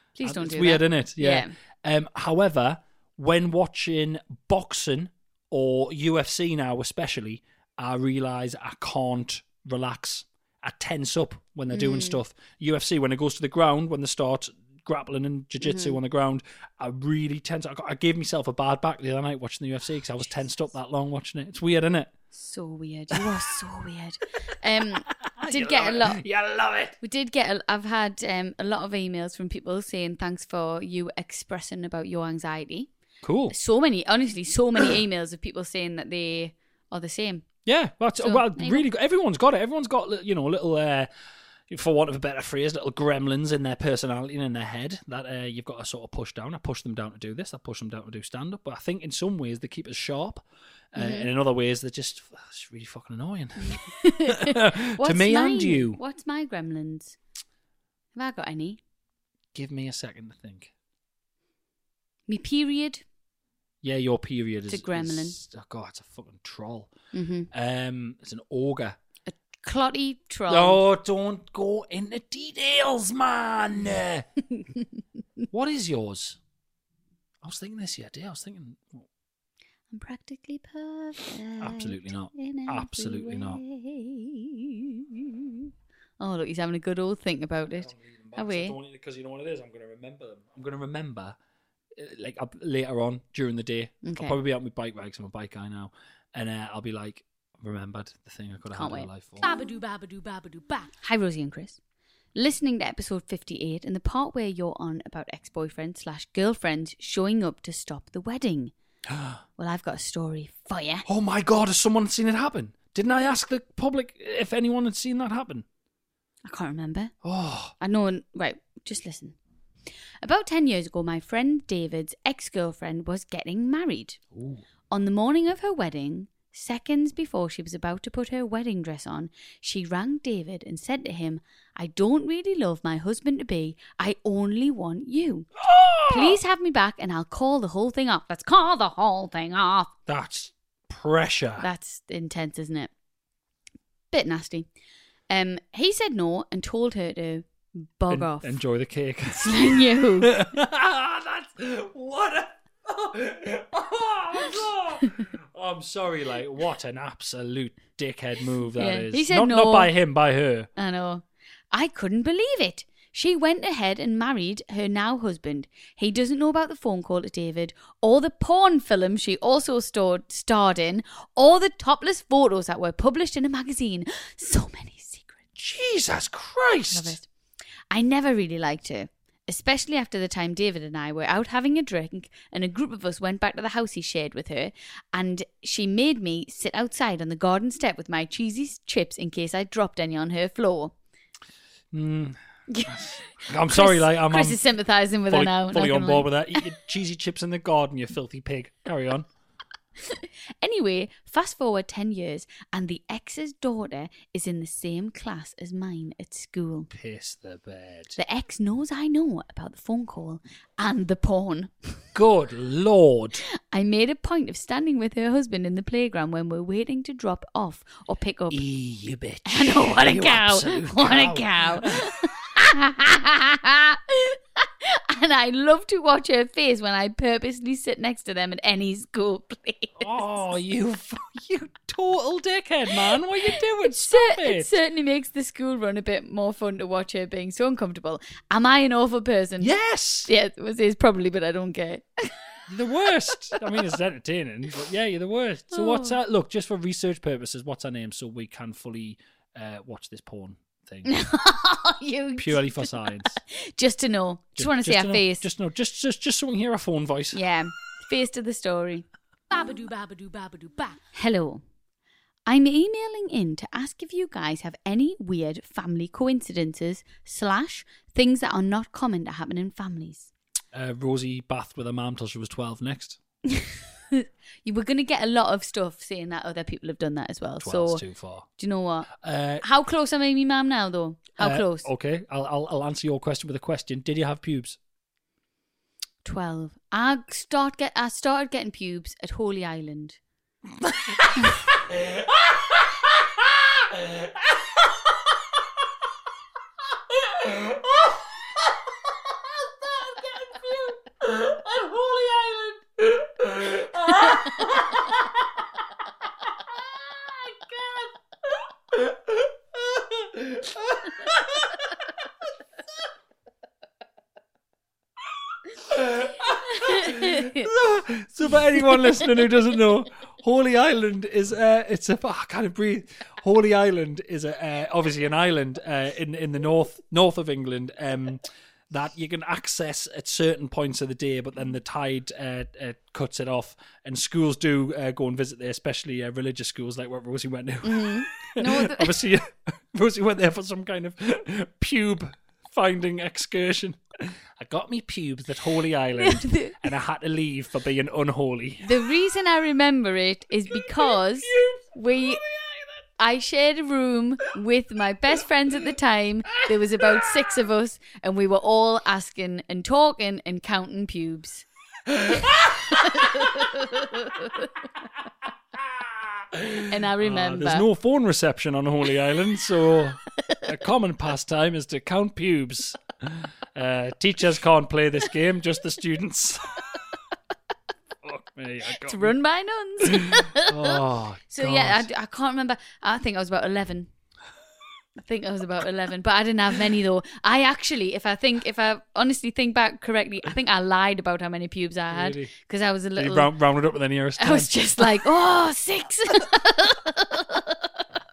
Please don't Um, it's do weird, that. isn't it? Yeah. Um, however, when watching boxing or UFC now, especially, I realise I can't relax. I tense up when they're Mm. doing stuff. UFC, when it goes to the ground, when they start grappling and jiu-jitsu Mm-hmm. on the ground, I really tense. I, got, I gave myself a bad back the other night watching the UFC because I was tensed up that long watching it. It's weird, isn't it? So weird. You are so weird. Um, did get a lot. You love it. We did get. A, I've had um, a lot of emails from people saying thanks for you expressing about your anxiety. Cool. So many, honestly, so many emails of people saying that they are the same. Yeah, well, that's, So, well there you really, go. everyone's got it. Everyone's got li- you know little uh, for want of a better phrase, little gremlins in their personality and in their head that uh, you've got to sort of push down. I push them down to do this. I push them down to do stand up. But I think in some ways they keep us sharp, uh, Mm-hmm. and in other ways they're just it's really fucking annoying to What's me mine? and you. What's my gremlins? Have I got any? Give me a second to think. Me period. Yeah, your period It's is a gremlin. is- oh god, it's a fucking troll. Mm-hmm. Um, it's an ogre. Clotty troll. Oh, don't go into details, man. what is yours? I was thinking this the other day. I was thinking, I'm practically perfect. Absolutely not. in every Absolutely not. way. Oh look, he's having a good old think about it. Are we? Because you know what it is, I'm going to remember them. I'm going to remember, uh, like up later on during the day. Okay. I'll probably be out my bike rags. I'm a bike guy now, and uh, I'll be like, remembered the thing I could have Can't had wait. a life for. Babadoo, babadoo, babadoo, ba. Hi, Rosie and Chris. Listening to episode 58 and the part where you're on about ex boyfriends slash girlfriends showing up to stop the wedding. well, I've got a story for you. Oh my god, has someone seen it happen? Didn't I ask the public if anyone had seen that happen? I can't remember. Oh, I know. Right, just listen. About 10 years ago, my friend David's ex girlfriend was getting married. On the morning of her wedding, seconds before she was about to put her wedding dress on, she rang David and said to him, I don't really love my husband to be. I only want you. Please have me back and I'll call the whole thing off. Let's call the whole thing off. that's pressure. That's intense, isn't it? Bit nasty. Um, he said no and told her to bog En- off. Enjoy the cake. Sling you. that's what a. Oh, no. I'm sorry, like what an absolute dickhead move that Yeah, is. he said not, no. not by him, by her. I know. I couldn't believe it. She went ahead and married her now husband. He doesn't know about the phone call to David, or the porn film she also stored, starred in, or the topless photos that were published in a magazine. So many secrets. Jesus Love Christ! it. I never really liked her, especially after the time David and I were out having a drink and a group of us went back to the house he shared with her, and she made me sit outside on the garden step with my cheesy chips in case I dropped any on her floor. Mm, I'm sorry, Chris- like I'm, Chris I'm is sympathising with fully, her now. fully not on gonna board lie. with that. Eat your cheesy chips in the garden, you filthy pig. Carry on. Anyway, fast forward ten years, and the ex's daughter is in the same class as mine at school. Piss the bed. The ex knows I know about the phone call and the porn. Good lord. I made a point of standing with her husband in the playground when we're waiting to drop off or pick up. Ee, you bitch. Oh. I know, what a You cow. absolute What a cow. and I love to watch her face when I purposely sit next to them at any school place. Oh, you f- you total dickhead, man. What are you doing? It, cer- Stop it it. certainly makes the school run a bit more fun to watch her being so uncomfortable. Am I an awful person? Yes. Yeah, it was his probably, but I don't care. You're the worst. I mean, it's entertaining, but yeah, you're the worst. So what's Oh. that? Look, just for research purposes, what's her name so we can fully uh, watch this porn thing you purely for science. just to know, just, want to see her know- face. Just know, just just just so we can hear our phone voice. yeah, face to the story. Babadoo, babadoo, babadoo, ba. Hello. I'm emailing in to ask if you guys have any weird family coincidences slash things that are not common to happen in families. Uh, Rosie bathed with her mum till she was twelve. Next, You were going to get a lot of stuff saying that other people have done that as well. twelve's Oh, so, too far. do you know what? Uh, How close am I to me mum now, though? How uh, close? Okay, I'll, I'll I'll answer your question with a question. Did you have pubes? 12. I, start get, I started getting pubes at Holy Island. so for anyone listening who doesn't know, Holy Island is uh, it's a oh, I can't breathe. Holy Island is a uh, obviously an island uh, in in the north north of England. Um, that you can access at certain points of the day, but then the tide uh, uh, cuts it off. And schools do uh, go and visit there, especially uh, religious schools like what Rosie went to. No, the- Obviously, Rosie went there for some kind of pube finding excursion. I got me pubes at Holy Island, and I had to leave for being unholy. The reason I remember it is because we. I shared a room with my best friends at the time. There was about six of us, and we were all asking and talking and counting pubes. and I remember. Uh, there's no phone reception on Holy Island, so a common pastime is to count pubes. Uh, teachers can't play this game, just the students. Fuck me, I got it's run by nuns. Oh, so God. yeah, I d- I, can't remember. I think I was about eleven. I think I was about eleven, but I didn't have many though. I actually, if I think, if I honestly think back correctly, I think I lied about how many pubes I had Really? because I was a You little. round, rounded up with the nearest. I was ten. just like, oh, six.